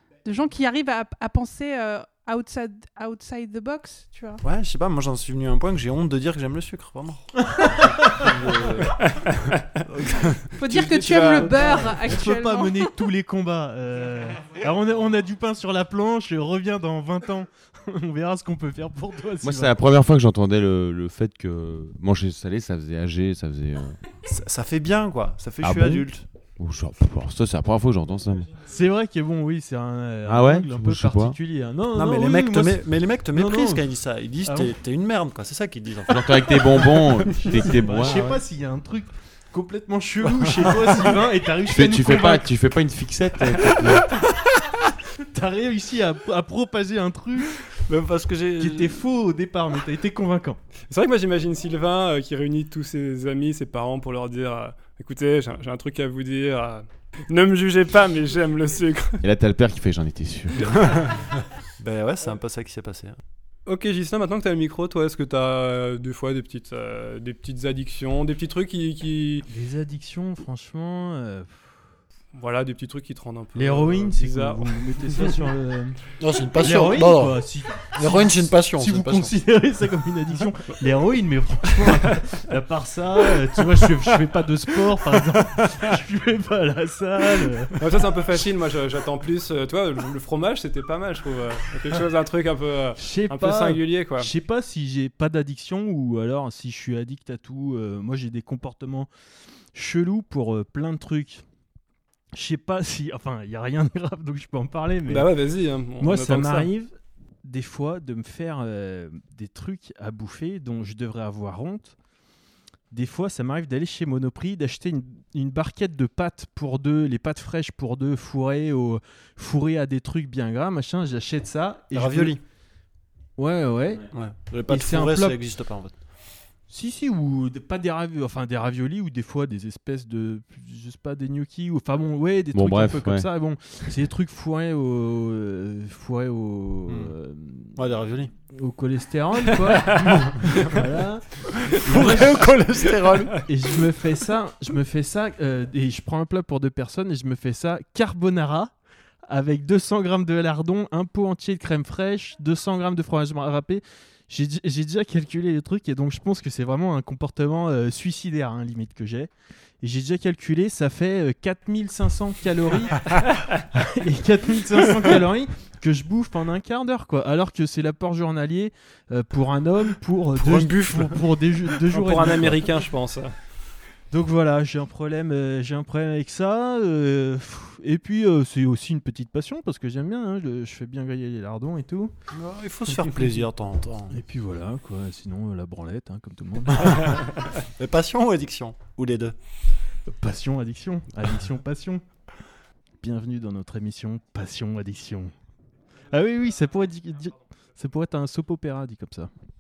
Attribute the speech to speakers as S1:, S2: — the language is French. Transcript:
S1: de gens qui arrivent à, à penser euh, outside outside the box, tu vois.
S2: Ouais, je sais pas, moi j'en suis venu à un point que j'ai honte de dire que j'aime le sucre, vraiment.
S1: Faut dire
S3: Tu-
S1: que
S3: tu
S1: tu aimes
S3: vas-
S1: le beurre
S4: Je peux pas
S1: actuellement.
S4: mener tous les combats. euh. Alors, on, a, on a du pain sur la planche, euh, reviens dans 20 ans. on verra ce qu'on peut faire pour toi.
S5: Moi,
S4: Sylvain.
S5: c'est la première fois que j'entendais le, le fait que manger salé, ça faisait âgé, ça faisait. euh,
S2: ça, ça fait bien, quoi. Ça fait que
S5: Ah
S2: je suis
S5: bon
S2: adulte.
S5: ou genre, pff, alors ça, c'est la première fois que j'entends ça. moi.
S4: C'est vrai que bon, oui, c'est un, euh,
S5: Ah
S4: un
S5: ouais
S4: angle un peu
S5: Je sais pas.
S4: particulier. hein. Non,
S2: Non, mais,
S4: non,
S2: les
S4: oui,
S2: mecs te
S4: moi,
S2: mé-
S4: c'est-
S2: mais les mecs te
S4: Non,
S2: méprisent
S4: non.
S2: quand ils disent ça. Ils disent
S4: Ah
S2: t'es t'es une merde, quoi. C'est ça qu'ils disent en fait.
S5: Genre, toi, avec tes bonbons, euh, t'es que t'es
S4: Bah,
S5: bois,
S4: je sais
S5: ouais.
S4: pas s'il y a un truc complètement chelou chez toi, Sylvain, et t'as
S5: Tu
S4: réussi à
S5: fais,
S4: nous
S5: tu, fais pas,
S4: convaincre.
S5: tu fais pas une fixette euh,
S4: T'as réussi à, à propager un truc
S2: Même parce que j'ai.
S4: qui était faux au départ, mais t'as été convaincant.
S3: C'est vrai que moi j'imagine Sylvain euh, qui réunit tous ses amis, ses parents pour leur dire euh, écoutez, j'ai un- j'ai un truc à vous dire. euh, ne me jugez pas, mais j'aime le sucre.
S5: Et là, t'as le père qui fait J'en étais sûr.
S2: Ben ouais, c'est un peu ça qui s'est passé.
S3: Ok, Gislain, maintenant que t'as le micro, toi, est-ce que t'as euh, des fois des petites, euh, des petites addictions, des petits trucs qui. qui-
S4: Les addictions, franchement. euh,
S3: Voilà, des petits trucs qui te rendent un peu.
S4: L'héroïne,
S3: euh,
S4: c'est que
S3: bizarre.
S4: vous vous mettez ça sur le.
S2: Non, c'est une passion.
S4: L'héroïne,
S2: Non, non.
S4: quoi, si-
S2: L'héroïne, c'est une passion.
S4: si
S2: c'est une
S4: vous
S2: passion.
S4: considérez ça comme une addiction, l'héroïne, mais franchement, à part ça, euh, tu vois, je, je fais pas de sport, par exemple, je vais pas à la salle.
S3: Ouais, ça, c'est un peu facile. Moi, je- j'attends plus. euh, tu vois, le le fromage, c'était pas mal, je trouve. euh. quelque chose, un truc un peu, euh,
S4: Je sais
S3: un peu
S4: pas.
S3: singulier, quoi.
S4: Je sais pas si j'ai pas d'addiction ou alors si je suis addict à tout. Euh, moi, j'ai des comportements chelous pour euh, plein de trucs. Je sais pas si. Enfin, il y a rien de grave, donc je peux en parler. Mais
S3: Bah ouais, vas-y. hein, on
S4: moi,
S3: attend
S4: ça
S3: que
S4: m'arrive des fois de me faire euh, des trucs à bouffer dont je devrais avoir honte. Des fois, ça m'arrive d'aller chez Monoprix, d'acheter une, une barquette de pâtes pour deux, les pâtes fraîches pour deux, fourrées, au, fourrées à des trucs bien gras, machin. J'achète ça. Et je-
S2: Ravioli.
S4: Ouais, ouais.
S2: Ouais. Le pâte
S4: c'est un
S2: fourrée, ça
S4: flop.
S2: n'existe pas en fait.
S4: Si, si, ou des- pas des, ravi- enfin, des raviolis ou des fois des espèces de. Je sais pas, des gnocchis ou. Enfin bon, ouais, des
S5: Bon,
S4: trucs
S5: bref,
S4: un peu comme
S5: ouais.
S4: ça. Bon, c'est des trucs fourrés au. euh, fourrés au.
S2: Hmm.
S4: euh,
S2: Ouais, des raviolis.
S4: au cholestérol, quoi. Voilà.
S2: Fourré au cholestérol.
S4: Et je me fais ça, je me fais ça, euh, et je prends un plat pour deux personnes et je me fais ça carbonara avec 200 grammes de lardon, un pot entier de crème fraîche, 200 grammes de fromage râpé. J'ai di- j'ai déjà calculé le truc et donc je pense que c'est vraiment un comportement euh, suicidaire, hein, limite que j'ai. Et j'ai déjà calculé, ça fait euh, 4500 calories. et 4500 calories que je bouffe en un quart d'heure, quoi. Alors que c'est l'apport journalier euh, pour un homme, pour, euh,
S2: Pour
S4: deux,
S2: une buffle.
S4: pour, pour des ju- deux
S3: ça.
S4: jours et
S3: Pour un
S4: demi, quoi.
S3: américain, je pense.
S4: Donc voilà, j'ai un problème, euh, j'ai un problème avec ça. euh, pff, et puis euh, c'est aussi une petite passion parce que j'aime bien, hein, je, je fais bien griller les lardons et tout.
S2: Il faut se faire plaisir de temps en temps.
S4: Et puis voilà, quoi. Sinon euh, la branlette, hein, comme tout le monde.
S2: Mais passion ou addiction Ou les deux
S4: passion, addiction, addiction, passion. Bienvenue dans notre émission Passion, addiction. Ah oui, oui, ça pourrait, di- di- ça pourrait être un soap opéra dit comme ça.